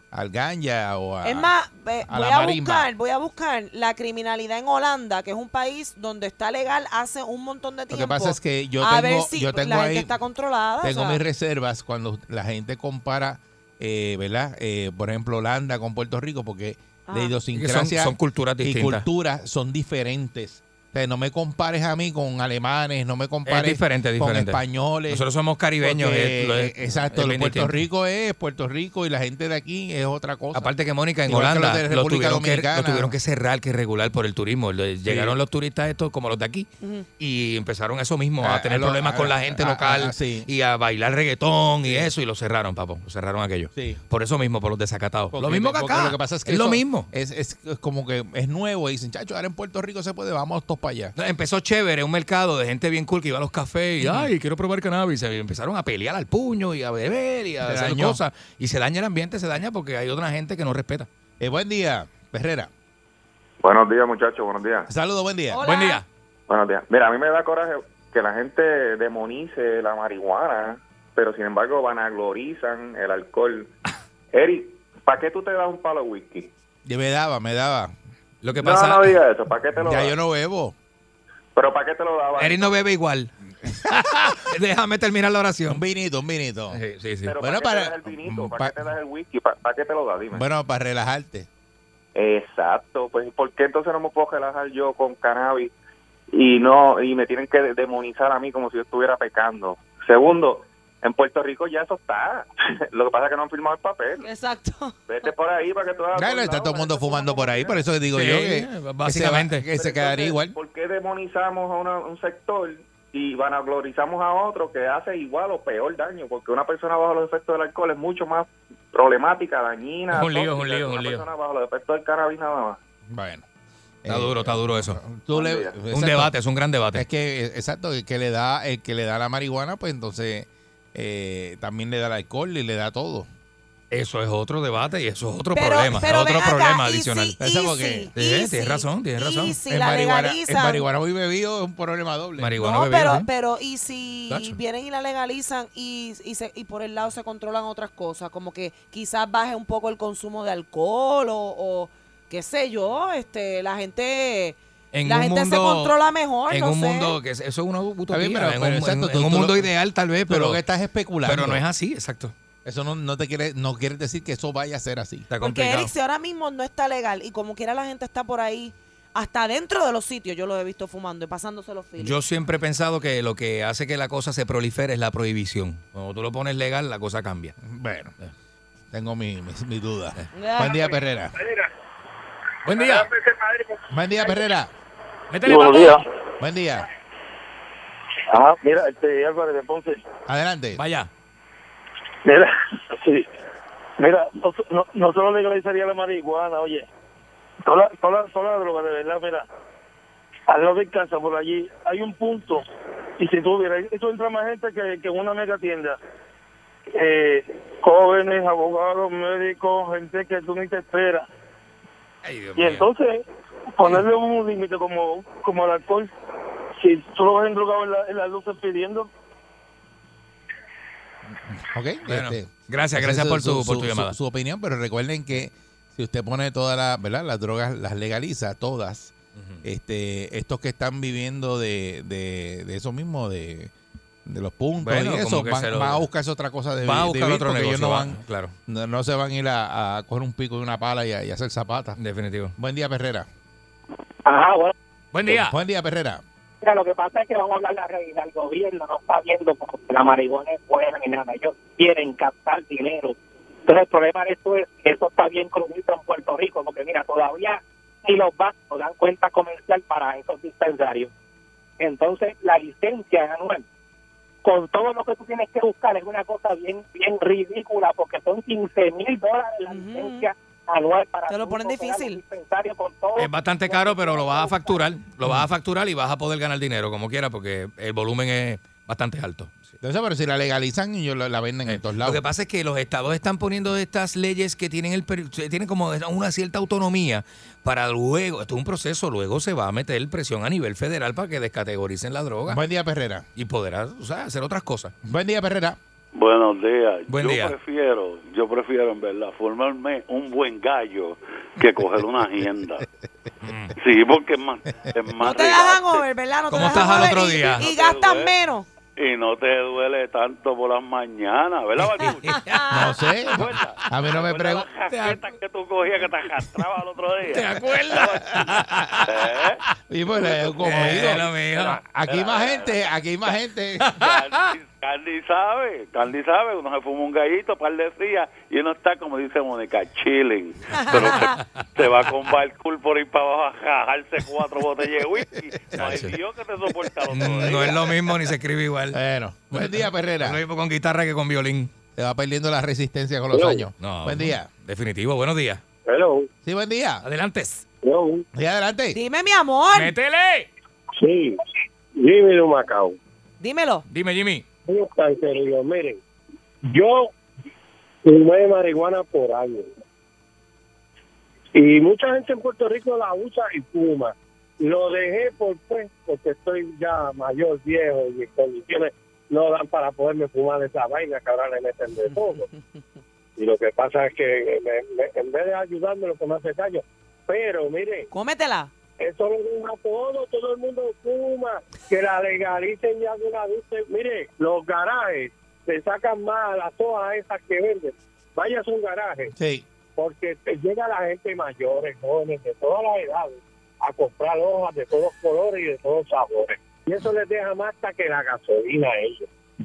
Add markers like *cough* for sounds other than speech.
Al ganja o a... Es más, ve- a voy la a marimba. buscar, voy a buscar la criminalidad en Holanda, que es un país donde está legal hace un montón de que tiempo. pasa es que yo a tengo- ver si yo tengo la ahí- gente está controlada. Tengo o sea, mis reservas cuando la gente compara, eh, ¿verdad? Eh, por ejemplo, Holanda con Puerto Rico, porque Ajá. de Que idiosincrasia son- son culturas y distintas. culturas son diferentes. O sea, no me compares a mí con alemanes, no me compares diferente, con diferente. españoles. Nosotros somos caribeños. porque, es- lo es- exacto, es lo bien Puerto distinto. Rico es Puerto Rico y la gente de aquí es otra cosa. Aparte que Mónica, en Igual que Holanda los de lo, República tuvieron que, Dominicana. lo tuvieron que cerrar, que regular por el turismo. Lo- Llegaron los turistas estos como los de aquí y empezaron eso mismo, a, Ah, A- tener a lo- problemas a- con la gente a- local a- sí. y a bailar reggaetón y eso y lo cerraron, papo. Lo cerraron aquello. Sí. Por eso mismo, por los desacatados. Porque- lo mismo que porque acá. Lo que pasa es que lo eso mismo. Es, es como que es nuevo y dicen, chacho, ahora en Puerto Rico se puede, vamos todos para allá. Empezó chévere, un mercado de gente bien cool que iba a los cafés y, ay, quiero probar cannabis. Y empezaron a pelear al puño y a beber y a Se hacer dañó. cosas. Y se daña el ambiente, se daña porque hay otra gente que no respeta. Eh, buen día, Herrera. Buenos días, muchachos, buenos días. Saludos, buen día. Hola. Buen día. Buenos días. Mira, a mí me da coraje que la gente demonice la marihuana, pero sin embargo vanaglorizan *laughs* el alcohol. Eric, ¿para qué tú te das un palo de whisky? Ya me daba, me daba. Lo que No, pasa. no digas eso, ¿para qué te lo Ya das? yo no bebo. Pero ¿para qué te lo dabas? Eric no *laughs* bebe igual. Déjame terminar la Un oración. vinito, un vinito. Sí, sí, sí. Pero Bueno, ¿para, para- mm, qué te das el vinito? ¿Para pa- qué te das el whisky? ¿Para, para qué te lo das? Dime. Bueno, para relajarte. Exacto, pues ¿por qué entonces no me puedo relajar yo con cannabis y no y me tienen que de- demonizar a mí como si yo estuviera pecando? Segundo, en Puerto Rico ya eso está. *laughs* Lo que pasa es que no han firmado el papel. Exacto. Vete por ahí para que tú hagas Claro, está todo el mundo fumando por ahí, por eso digo Sí, yo que que básicamente. se, va- que se quedaría igual. ¿Por qué demonizamos a una- un sector y vanaglorizamos a otro que hace igual o peor daño? Porque una persona bajo los efectos del alcohol es mucho más problemática, dañina. Es un lío, es un tóxica, lío, es que un una lío. persona bajo los efectos del cannabis nada más. Bueno, Está Eh, duro, está duro eso. tú le- Un Un exacto. debate, es un gran debate. Es que eh, exacto, el que le da el que le da la marihuana, pues entonces eh, también le da el alcohol y le da todo. Eso es otro debate y eso es otro Pero- problema. pero otro ven acá, problema y si- adicional. y Eso porque- si- Sí, y tienes si- razón, tienes razón. Y si En la marihuana, en legalizan. marihuana muy bebido es un problema doble. Marihuana No, bebida, pero, ¿sí? pero y si Tacho. vienen y la legalizan y, y, se- y por el lado se controlan otras cosas, como que quizás baje un poco el consumo de alcohol o, o qué sé yo, este la gente En la un gente se mundo- controla mejor, en no un sé. mundo que es- eso es una utopía, bien, pero- en pero un, exacto, en- tú- en un tú lo- mundo ideal tal vez, Pero pero, lo que estás especulando. pero no es así, exacto. Eso no, no te quiere no quiere decir que eso vaya a ser así. Está Porque complicado. Eric, si ahora mismo no está legal y como quiera la gente está por ahí, hasta dentro de los sitios yo lo he visto fumando y pasándose los filos. Yo siempre he pensado que lo que hace que la cosa se prolifere es la prohibición. Cuando tú lo pones legal, la cosa cambia. Bueno, tengo mi, mis mis dudas. Ah. Buen pues, día, Perrera. Buen día. Buen día, Perrera. Métele, buenos papo. días. Buen día. Ajá, mira, este Álvarez de Ponce. Adelante. Vaya. Mira, *laughs* sí. Mira, no, no, no solo legalizaría la marihuana, oye. Toda, toda, toda la droga, de verdad, mira. Al lado de casa, por allí, hay un punto. Y si tú vieras, eso entra más gente que, que en una mega tienda. Eh, jóvenes, abogados, médicos, gente que tú ni te esperas. Ay, Dios Y mío. entonces, ponerle un límite como, como al alcohol, si tú lo ves endrogado en, la, en las luces pidiendo, Ok, Bueno, este, gracias, esa gracias es por tu- por tu llamada. Su, opinión, pero recuerden que si usted pone todas las, ¿verdad? Las drogas, las legaliza todas. Este, estos que están viviendo de, de, de eso mismo, de, de los puntos Bueno, y como eso, que van, se lo- van a buscarse otra cosa de Van a vi- de buscar vivir otro porque negocio. ellos no van- van, claro, no, no se van a ir a, a coger un pico y una pala y a, y a hacer zapatas. definitivo. Ah. Buen día, Perrera. ajá, bueno. Buen día. Buen día, Perrera. Mira, lo que pasa es que vamos a hablar la realidad. El gobierno no está viendo como que la marihuana es buena ni nada. Ellos quieren captar dinero. Entonces, el problema de esto es que eso está bien crudito en Puerto Rico, porque mira, todavía ni los bancos dan cuenta comercial para esos dispensarios. Entonces, la licencia es anual. Con todo lo que tú tienes que buscar es una cosa bien bien ridícula, Ah, porque son 15 mil dólares la licencia anual para. Te lo tú ponen operar un difícil. dispensario con todo Es bastante caro, pero lo vas a facturar. Lo vas a facturar y vas a poder ganar dinero como quiera porque el volumen es bastante alto. Entonces, pero si la legalizan y yo la, la venden en todos Eh, Lo lados. que pasa es que los estados están poniendo estas leyes que tienen el per- tienen como una cierta autonomía para luego, esto es un proceso, luego se va a meter presión a nivel federal para que descategoricen la droga. Buen día, Perrera. Y poder o sea, hacer otras cosas. Buen día, Perrera. Buenos días. Buen yo día. prefiero, yo prefiero en verdad formarme un buen gallo que coger una *laughs* agenda. sí, porque es más, es más No te relax dejan over, ¿verdad? No te ¿Cómo dejan estás al over otro y- día? Y, No te gastas duele. menos. y no te duele tanto por las mañanas, ¿verdad, *laughs* Bacuchi? Ah. No *laughs* sé. A mí no me pregunto. *laughs* Las casquetas que tú cogías que te arrastraba el otro día. ¿Te acuerdas? Y pues, eh, como digo, Bueno, mijo. aquí hay más gente, aquí hay más *laughs* gente. Candy, Candy sabe, Candy sabe, uno se fuma un gallito, par de días, y uno está, como dice Mónica, chilling. Pero se, se va con Barcool por ir para abajo a jajarse cuatro botellas de whisky. No hay Dios que te soporta los Mm, No es lo mismo ni se escribe igual. Bueno, buen día, Perrera. Lo mismo con guitarra que con violín. Se va perdiendo la resistencia con los años. No, Buen día. Definitivo, buenos días. Hello. Sí, buen día. Adelante. Y adelante. Dime, mi amor. ¡Métele! Sí, Jimmy de Macao. Dímelo. Dime, Jimmy. ¿Cómo están, queridos? Miren, yo fumé marihuana por años. Y mucha gente en Puerto Rico la usa y fuma. Lo dejé por pues, porque estoy ya mayor, viejo y mis condiciones no dan para poderme fumar esa vaina que ahora le meten de todo. Y lo que pasa es que me- me- en vez de ayudarme, lo que me hace daño. Pero mire, cómetela. Eso lo deja todo, todo el mundo fuma, que la legalicen ya de una vez. Mire, los garajes le sacan más a las todas esas que venden. Vaya a un garaje, Sí. porque te llega la gente mayores, jóvenes, de todas las edades, a comprar hojas de todos colores y de todos sabores. Y eso les deja más hasta que la gasolina a ellos.